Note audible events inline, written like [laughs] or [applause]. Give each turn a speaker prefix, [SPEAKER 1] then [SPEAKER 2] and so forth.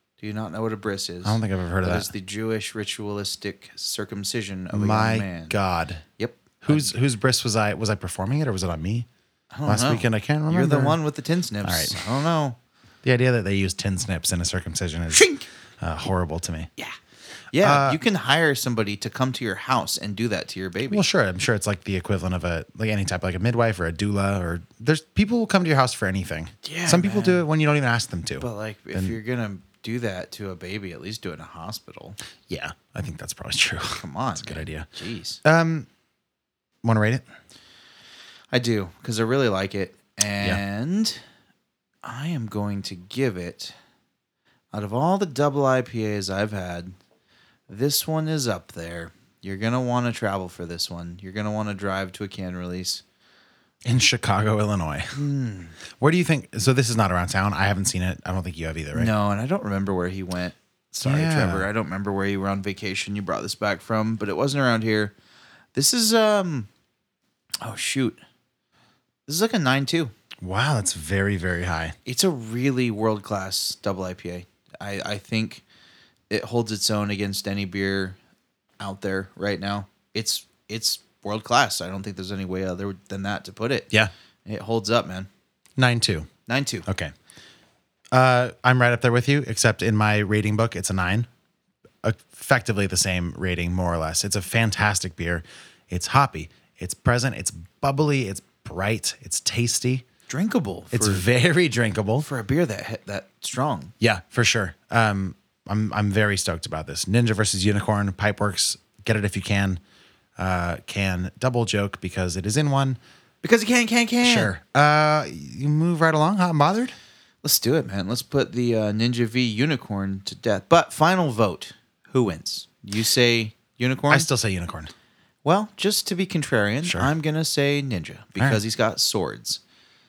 [SPEAKER 1] Do you not know what a bris is?
[SPEAKER 2] I don't think I've ever heard of that.
[SPEAKER 1] That is the Jewish ritualistic circumcision of a
[SPEAKER 2] Oh, My
[SPEAKER 1] young man.
[SPEAKER 2] God.
[SPEAKER 1] Yep.
[SPEAKER 2] Whose whose bris was I was I performing it or was it on me?
[SPEAKER 1] I don't
[SPEAKER 2] Last
[SPEAKER 1] know.
[SPEAKER 2] weekend I can't remember.
[SPEAKER 1] You're the one with the tin snips.
[SPEAKER 2] All right.
[SPEAKER 1] I don't know.
[SPEAKER 2] The idea that they use tin snips in a circumcision is
[SPEAKER 1] Shink.
[SPEAKER 2] uh, horrible to me.
[SPEAKER 1] Yeah. Yeah.
[SPEAKER 2] Uh,
[SPEAKER 1] you can hire somebody to come to your house and do that to your baby.
[SPEAKER 2] Well, sure. I'm sure it's like the equivalent of a like any type like a midwife or a doula or there's people will come to your house for anything.
[SPEAKER 1] Yeah,
[SPEAKER 2] Some people
[SPEAKER 1] man.
[SPEAKER 2] do it when you don't even ask them to.
[SPEAKER 1] But like, if
[SPEAKER 2] And-
[SPEAKER 1] you're gonna do that to a baby, at least do it in a hospital.
[SPEAKER 2] yeah, I think that's probably true. [laughs]
[SPEAKER 1] Come on,
[SPEAKER 2] That's a good idea.
[SPEAKER 1] Jeez,
[SPEAKER 2] Um, want to rate it?
[SPEAKER 1] I do because I really like it,
[SPEAKER 2] Yeah.
[SPEAKER 1] and I am going to give it. Out of all the double IPAs I've had, this one is up there. You're gonna want to travel for this one. You're gonna want to drive to a can release.
[SPEAKER 2] In Chicago, Illinois. Hmm. Where do you think? So this is not around town. I haven't seen it. I don't think you have either, right?
[SPEAKER 1] No, and I don't remember where he went. Sorry,
[SPEAKER 2] Yeah.
[SPEAKER 1] Trevor. I don't remember where you were on vacation. You brought this back from, but it wasn't around here. This is um oh shoot. This is like a 9-2.
[SPEAKER 2] Wow, that's very very high.
[SPEAKER 1] It's a really world-class double IPA. I I think it holds its own against any beer out there right now. It's it's world class. I don't think there's any way other than that to put it.
[SPEAKER 2] Yeah,
[SPEAKER 1] It holds up, man.
[SPEAKER 2] nine two.
[SPEAKER 1] 9-2.
[SPEAKER 2] Okay. Uh, I'm right up there with you, except in my rating book, it's a nine. Effectively the same rating, more or less. It's a fantastic beer. It's hoppy. It's present. It's bubbly. It's bright. It's tasty.
[SPEAKER 1] Drinkable.
[SPEAKER 2] It's
[SPEAKER 1] for-
[SPEAKER 2] very drinkable.
[SPEAKER 1] for a beer that hit that strong.
[SPEAKER 2] Yeah, for sure. Um, I'm I'm very stoked about this. Ninja versus Unicorn, Pipeworks. Get it if you can. Uh, can double joke because it is in one.
[SPEAKER 1] Because it can can can.
[SPEAKER 2] Sure. Uh, you move right along. Hot and bothered.
[SPEAKER 1] Let's do it, man. Let's put the uh, Ninja V Unicorn to death. But final vote. Who wins? You say Unicorn?
[SPEAKER 2] I still say Unicorn.
[SPEAKER 1] well, just to be contrarian,
[SPEAKER 2] Sure.
[SPEAKER 1] I'm going to say Ninja because
[SPEAKER 2] right.
[SPEAKER 1] he's got swords.